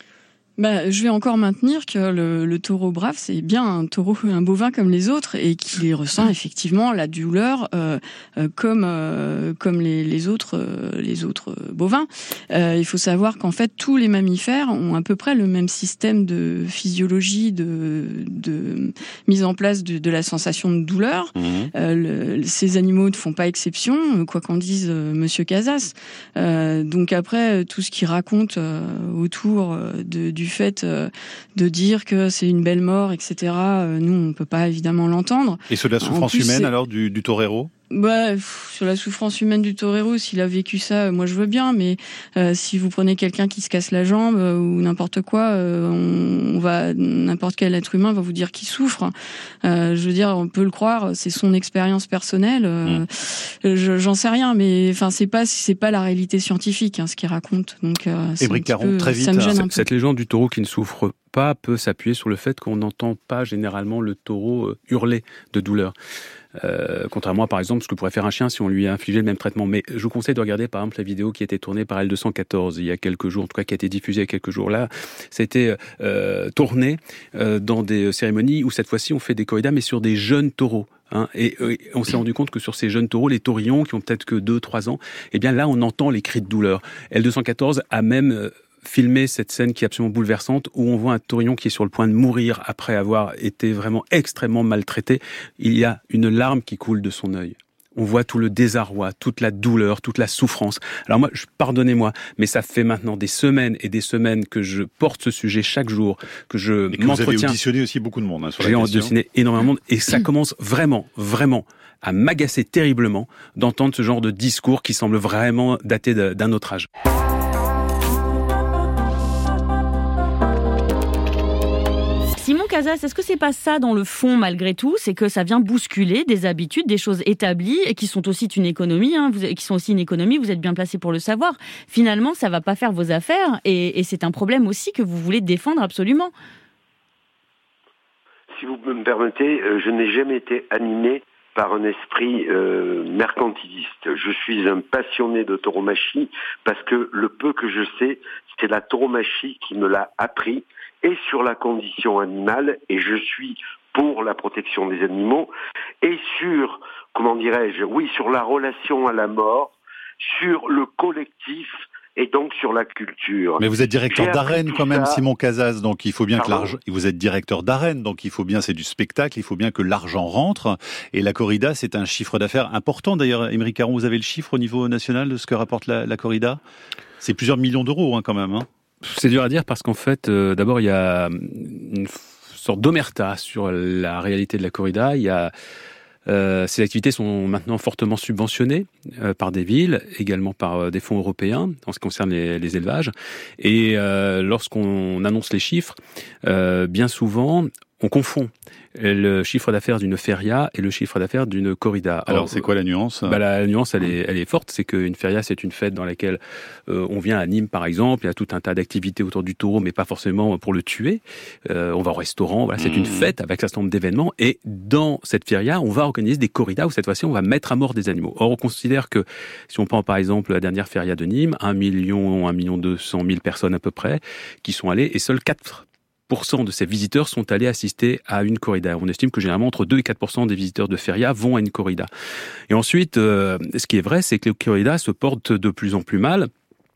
Bah, je vais encore maintenir que le, le taureau brave, c'est bien un taureau, un bovin comme les autres, et qu'il ressent effectivement la douleur euh, euh comme euh, comme les, les autres euh, les autres bovins. il faut savoir qu'en fait tous les mammifères ont à peu près le même système de physiologie de, de mise en place de, de la sensation de douleur. Mmh. ces animaux ne font pas exception, quoi qu'en dise Monsieur Casas. donc après tout ce qu'il raconte autour de, du du fait euh, de dire que c'est une belle mort, etc. Euh, nous, on peut pas évidemment l'entendre. Et sur la souffrance humaine alors du, du torero? Bah, sur la souffrance humaine du torero, s'il a vécu ça, moi je veux bien, mais euh, si vous prenez quelqu'un qui se casse la jambe euh, ou n'importe quoi, euh, on, va n'importe quel être humain va vous dire qu'il souffre. je veux dire, on peut le croire, c'est son expérience personnelle. Mm. J'en sais rien, mais enfin c'est pas c'est pas la réalité scientifique hein, ce qu'il raconte. Donc, Et Caron, très vite. Cette légende du taureau qui ne souffre pas peut s'appuyer sur le fait qu'on n'entend pas généralement le taureau hurler de douleur. Euh, contrairement à, par exemple, ce que pourrait faire un chien si on lui a infligé le même traitement. Mais je vous conseille de regarder, par exemple, la vidéo qui a été tournée par L214 il y a quelques jours, en tout cas qui a été diffusée il y a quelques jours là. C'était euh, tourné euh, dans des cérémonies où cette fois-ci on fait des corridas, mais sur des jeunes taureaux. Hein, et, on s'est rendu compte que sur ces jeunes taureaux, les taurillons qui ont peut-être que 2-3 ans, eh bien là on entend les cris de douleur. L214 a même euh, filmer cette scène qui est absolument bouleversante où on voit un taurillon qui est sur le point de mourir après avoir été vraiment extrêmement maltraité. Il y a une larme qui coule de son œil. On voit tout le désarroi, toute la douleur, toute la souffrance. Alors moi, pardonnez-moi, mais ça fait maintenant des semaines et des semaines que je porte ce sujet chaque jour, que je m'entretiens. Vous avez auditionné aussi beaucoup de monde hein, sur J'ai auditionné énormément de monde et ça commence vraiment, vraiment à m'agacer terriblement d'entendre ce genre de discours qui semble vraiment dater d'un autre âge. Est-ce que c'est pas ça dans le fond malgré tout C'est que ça vient bousculer des habitudes, des choses établies et qui sont aussi une économie, hein, vous, qui sont aussi une économie. Vous êtes bien placé pour le savoir. Finalement, ça va pas faire vos affaires et, c'est un problème aussi que vous voulez défendre absolument. Si vous me permettez, euh, je n'ai jamais été animé par un esprit euh, mercantiliste. Je suis un passionné de tauromachie parce que le peu que je sais, c'est la tauromachie qui me l'a appris et sur la condition animale, et je suis pour la protection des animaux, et sur, comment dirais-je, oui, sur la relation à la mort, sur le collectif, et donc sur la culture. Mais vous êtes directeur d'arène quand même, Simon Casas, donc il faut bien que l'argent. Vous êtes directeur d'arène, donc il faut bien, c'est du spectacle, il faut bien que l'argent rentre. Et la corrida, c'est un chiffre d'affaires important. D'ailleurs, Émeric Caron, vous avez le chiffre au niveau national de ce que rapporte la, la corrida? C'est plusieurs millions d'euros hein, quand même. Hein. C'est dur à dire parce qu'en fait, euh, d'abord, il y a une sorte d'omerta sur la réalité de la corrida. Il y a euh, ces activités sont maintenant fortement subventionnées euh, par des villes, également par des fonds européens en ce qui concerne les, les élevages. Et lorsqu'on annonce les chiffres, bien souvent, on confond le chiffre d'affaires d'une feria et le chiffre d'affaires d'une corrida. Alors, c'est quoi la nuance? bah, La nuance, elle est, elle est forte. C'est qu'une feria, c'est une fête dans laquelle euh, on vient à Nîmes, par exemple. Il y a tout un tas d'activités autour du taureau, mais pas forcément pour le tuer. Euh, on va au restaurant. Voilà, c'est une mmh. fête avec un certain nombre d'événements. Et dans cette feria, on va organiser des corridas où cette fois-ci, on va mettre à mort des animaux. Or, on considère que si on prend par exemple la dernière feria de Nîmes, un million, un million deux cent mille personnes à peu près qui sont allées, et seuls de ces visiteurs sont allés assister à une corrida. On estime que généralement entre 2 et 4 des visiteurs de feria vont à une corrida. Et ensuite, euh, ce qui est vrai, c'est que les corridas se portent de plus en plus mal.